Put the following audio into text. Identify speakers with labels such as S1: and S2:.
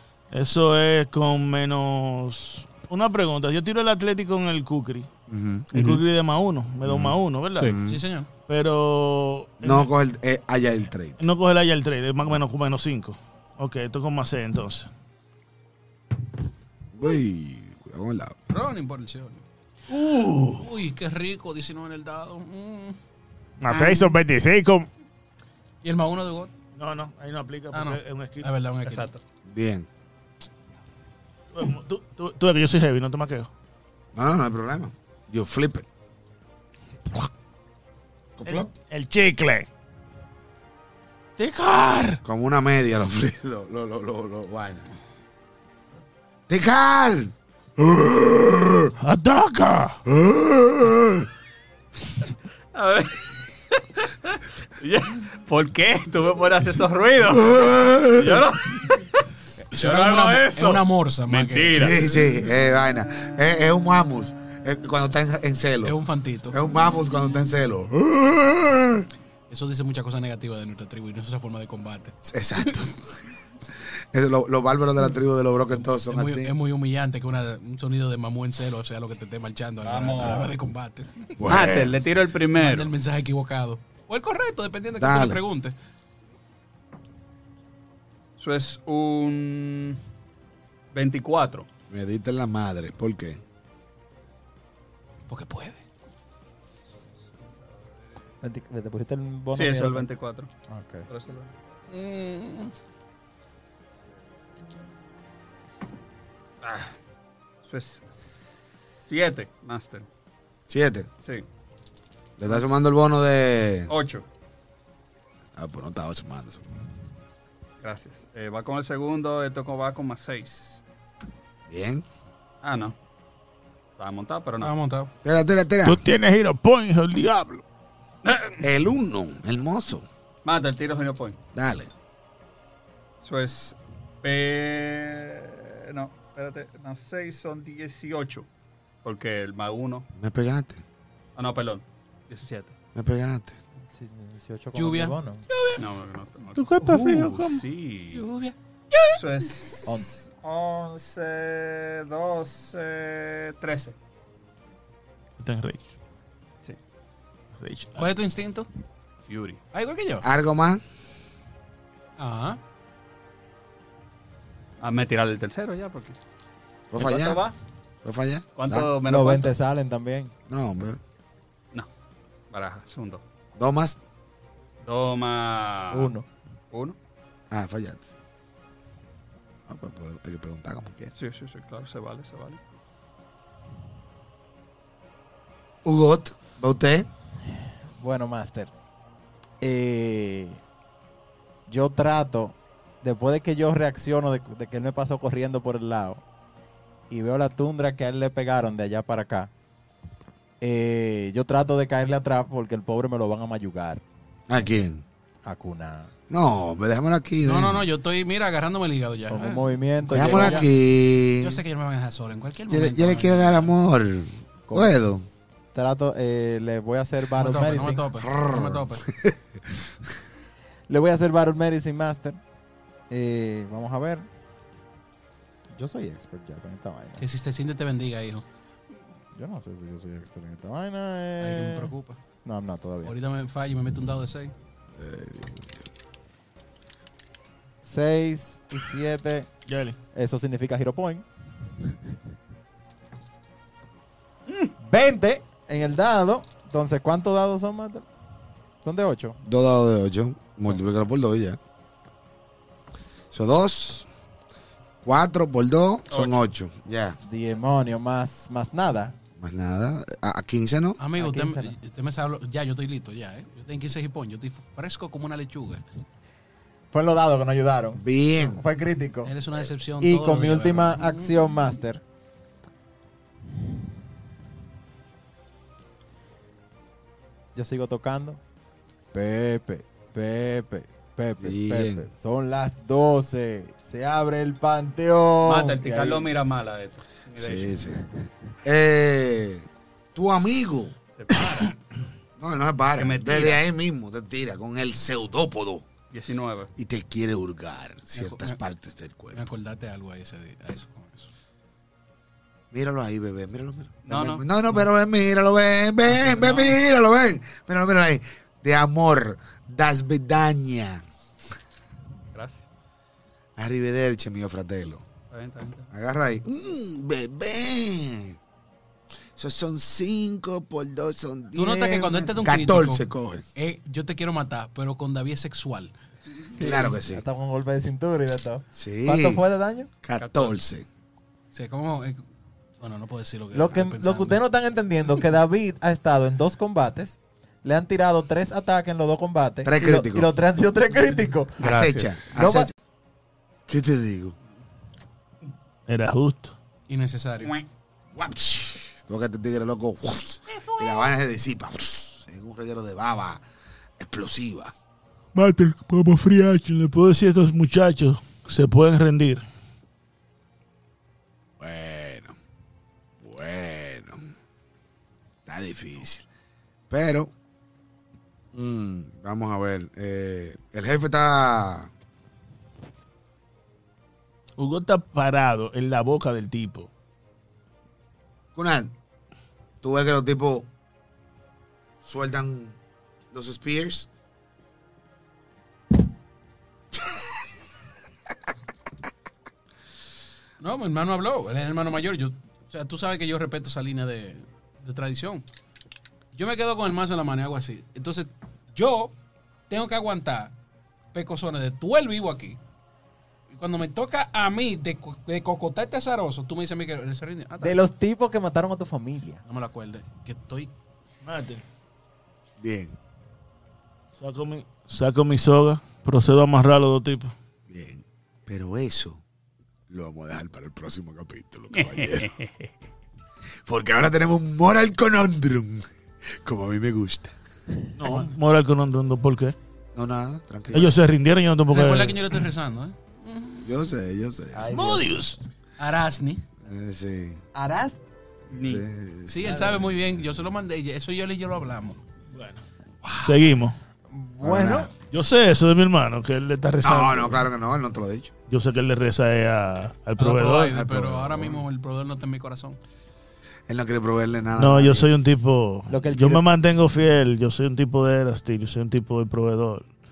S1: Eso es con menos. Una pregunta. Yo tiro el Atlético en el Kukri.
S2: Ujú.
S1: El
S3: Ujú.
S1: Kukri de más uno. Me da un más uno, ¿verdad?
S3: Sí.
S2: Mm.
S4: Sí, señor.
S1: Pero.
S2: No coge el, eh, allá el trade.
S1: No coge la ya el 3, es más o menos, menos 5. Ok, esto es con más 6 entonces.
S2: Uy, cuidado con el lado.
S4: Ronin por el cielo. Uy, qué rico. 19 en el dado. Mm.
S1: Más 6 son 25.
S4: Y el más uno de God.
S1: No, no, ahí no aplica porque
S4: Ah, no.
S1: es un escrito.
S4: La verdad, un esquina.
S3: Exacto.
S2: Bien.
S1: Pues, Tú, tú, tú ves que yo soy heavy, no te maqueo.
S2: No, no, no hay problema. Yo flip it.
S1: El, el chicle. ¡Ticar!
S2: Como una media lo flip. Lo, lo, lo, lo, lo vaina. ¡Tical!
S1: ¡Ataca!
S3: A ver. Ya, ¿Por qué? Tú me pones a hacer esos ruidos. Yo no.
S4: Eso
S3: Yo no
S4: era
S3: hago
S4: una,
S3: eso.
S4: Es una morsa, más que-
S3: Mentira.
S2: Sí, sí, es vaina. Es, es un mamus eh, cuando está en, en celo.
S4: Es un fantito.
S2: Es un mamus cuando está en celo.
S4: Eso dice muchas cosas negativas de nuestra tribu y nuestra forma de combate.
S2: Exacto. Es lo- los bárbaros de la tribu de los broques todos
S4: Es
S2: son
S4: muy,
S2: así.
S4: es muy humillante que una- un sonido de mamú en celo sea lo que te esté marchando a la, hora- a la hora de combate.
S2: Bueno.
S3: Master, le tiro el
S4: Manda
S3: primero.
S4: el mensaje equivocado. O el correcto, dependiendo de que
S2: Dale.
S4: tú le preguntes.
S3: Eso es un 24.
S2: Me diste en la madre. ¿Por qué?
S4: Porque puede.
S5: 20 ¿Te pusiste el bono?
S3: Sí, eso es el
S5: mierda?
S3: 24.
S5: Ok.
S3: Pero eso es el
S4: Mm,
S3: Ah, Eso es 7, Master.
S2: Siete.
S3: Sí.
S2: Le está sumando el bono de.
S3: 8.
S2: Ah, pues no estaba sumando.
S3: Gracias. Eh, va con el segundo, esto co- va con más 6.
S2: Bien.
S3: Ah, no. Estaba montado, pero
S1: Ah.
S4: estaba
S3: no.
S4: montado.
S2: Tira, tira, tira.
S1: Tú tienes Hero Points, el diablo.
S2: El uno, hermoso.
S3: Mata el tiro Genio Point.
S2: Dale.
S3: Eso es. P... No, espérate. No, 6 son 18. Porque el más 1.
S2: Me pegaste.
S3: Ah, no, perdón. 17.
S2: Me pegaste.
S5: Sí, 18 con
S4: Lluvia.
S5: el bono.
S3: No, no, no. no.
S1: Tu cuerpo es
S3: Uh,
S1: frío, ¿cómo?
S3: Sí. Eso es.
S5: Once.
S3: 11, 12, 13.
S1: Está en Rage.
S3: Sí.
S1: Rage.
S4: ¿Cuál es tu instinto?
S3: Fury.
S4: Ah, igual que yo.
S2: ¿Algo más?
S4: Ajá.
S3: Ah, me tirar el tercero ya, porque.
S2: ¿Puedo
S3: ¿Cuánto
S2: fallar?
S3: va?
S2: ¿Puedo fallar?
S3: ¿Cuánto menos?
S5: Los
S3: cuánto?
S5: 20 salen también.
S2: No, hombre.
S3: No. Baraja, segundo.
S2: ¿Dos más?
S3: Toma.
S5: Uno.
S3: Uno.
S2: Ah, fallaste. Ah, pues, pues, hay que preguntar como quieras.
S3: Sí, sí, sí, claro, se vale, se vale.
S2: Hugot, ¿va usted?
S5: Bueno, Master. eh, yo trato, después de que yo reacciono, de, de que él me pasó corriendo por el lado, y veo la tundra que a él le pegaron de allá para acá, eh, yo trato de caerle atrás porque el pobre me lo van a mayugar
S2: ¿A quién?
S5: a cunar.
S2: No, hombre, déjamelo aquí.
S4: No,
S2: ven.
S4: no, no, yo estoy, mira, agarrándome el hígado ya.
S5: Con
S4: Ah,
S5: un movimiento.
S2: Déjamelo
S5: llego-
S2: aquí.
S4: Yo sé que ellos me van a dejar solo en cualquier
S2: Yo
S4: momento.
S2: le, yo le quiero dar amor. ¿Puedo?
S5: Trato, eh, le voy a hacer
S4: No me
S5: Battle
S4: tope, no
S5: Medicine.
S4: me tope, no me tope.
S5: Le voy a hacer Battle Medicine Master. Eh, vamos a ver. Yo soy expert ya con esta vaina.
S4: Que si te sientes te bendiga, hijo.
S5: Yo no sé si yo soy expert en esta vaina.
S4: Ay, no
S5: Eh.
S4: me preocupa.
S5: no, no, todavía.
S4: Ahorita me fallo y me meto un dado de 6.
S5: 6 y 7.
S1: Ya, dale.
S5: Eso significa Hero Point. 20 en el dado. Entonces, ¿cuántos dados son más? Son de 8.
S2: Dos dados de ocho. Multiplicar por dos y ya. Son dos. Cuatro por dos son ocho. Ya.
S5: Demonio, más, más nada.
S2: Más nada. A, a 15 no.
S4: Amigo,
S5: ¿A
S4: usted,
S5: quién
S4: me-
S5: será?
S4: usted me sabe, lo- ya, yo estoy listo, ya, ¿eh? Yo estoy en 15 hipón, yo estoy fresco como una lechuga.
S5: Fueron los dados que nos ayudaron.
S2: Bien.
S5: Fue crítico.
S4: Eres una decepción.
S5: Y
S4: todos
S5: con
S4: los
S5: mi
S4: días,
S5: última
S4: ¿verdad?
S5: acción, Master. Yo sigo tocando. Pepe, Pepe, Pepe,
S2: Bien.
S5: Pepe. Son las 12. Se abre el panteón.
S3: Mata, el
S5: Y
S3: ticar
S5: ahí-
S3: lo mira mal a esto. Mira eso.
S2: Sí, sí. Eh, tu amigo.
S3: Se para.
S2: No, no se para.
S3: Que me tira.
S2: Desde ahí mismo te tira con el pseudópodo
S3: 19.
S2: y te quiere hurgar ciertas
S4: me-
S2: partes del
S4: Me
S2: cuerpo.
S4: acordaste algo a, ese, de- a eso con eso.
S2: Míralo ahí, bebé. Míralo, míralo.
S3: No,
S2: Ven,
S3: no.
S2: ven. pero ven, míralo, ven, ven, ven, míralo, ven. Míralo, míralo ahí. De amor, das bedaña.
S3: Gracias.
S2: Arrivederci, mio fratello.
S3: Está bien, está bien, está bien.
S2: Agarra ahí. Mm, bebé. Esos son 5 por 2 son 10.
S4: Tú notas que cuando este es de un
S2: 14
S4: crítico-
S2: coge.
S4: Eh, yo te quiero matar, pero con David es sexual.
S2: Claro que sí.
S5: Hasta con golpe de cintura y de todo.
S2: Sí.
S5: ¿Cuánto fue de daño?
S2: 14.
S4: O sea, como... eh, bueno, no puedo decir lo que
S5: Lo que,
S4: estaba
S5: lo
S4: pensando.
S5: que ustedes no están entendiendo es que David ha estado en dos combates. Le han tirado tres ataques en los dos combates.
S2: Tres
S5: y lo-
S2: críticos.
S5: Y los tres han sido tres críticos.
S2: Acecha.
S5: No va-
S2: acecha. ¿Qué te digo?
S1: Era justo.
S4: Innecesario.
S2: Guapsh. Tú que te tigre loco. guapsh. Y la vaina se disipa. guapsh, En un reguero de baba explosiva.
S1: Mate, como free action, le puedo decir a estos muchachos, se pueden rendir.
S2: Bueno. Bueno. Está difícil. Pero. mm, vamos a ver. eh, el jefe está.
S1: Hugo está parado en la boca del tipo.
S2: Kunan, tú ves que los tipos sueltan los spears.
S4: No, mi hermano habló, él es el hermano mayor. Yo, o sea, tú sabes que yo respeto esa línea de, de tradición. Yo me quedo con el mazo en la mano y hago así. Entonces, yo tengo que aguantar pecosones de tú el vivo aquí. Y cuando me toca a mí de, co- de cocotarte azaroso, tú me dices a mí que eres serrín. Ah,
S5: De los tipos que mataron a tu familia.
S4: No me lo acuerde. Que estoy.
S1: Mate.
S2: Bien,
S1: Saco mi, saco mi soga, procedo a amarrar a los dos tipos.
S2: bien. Pero eso lo vamos a dejar para el próximo capítulo, caballero. Porque ahora tenemos un moral conundrum, como a mí me gusta.
S4: Oh.
S1: No. Moral con un ¿por qué?
S2: No, nada, tranquilo.
S1: Ellos se rindieron, yo no tengo por
S4: Recuerda
S1: qué.
S4: que yo le estoy rezando, ¿eh?
S2: Yo sé, yo sé.
S5: Ay, Dios.
S1: ¡Modius!
S4: Arasni.
S2: Eh, sí,
S5: Harás
S3: Ni-
S2: sí,
S4: Sí, él sabe muy bien. Yo se lo mandé. y Eso yo y yo lo hablamos.
S1: Seguimos.
S5: Bueno,
S2: nada.
S1: Yo sé eso de mi hermano, que él le está rezando.
S2: No, no, claro que no, él no te lo ha dicho.
S1: Yo sé que él le reza eh, a- al
S4: A los
S1: proveedor.
S4: providers,
S2: al
S4: pero
S2: proveedor.
S4: ahora mismo el proveedor no está en mi corazón.
S2: Él no quiere proveerle nada.
S1: No, yo soy un tipo.
S5: Lo que él
S1: yo
S5: quiere.
S1: me mantengo fiel. Yo soy un tipo de Erastil. Yo soy un tipo de proveedor.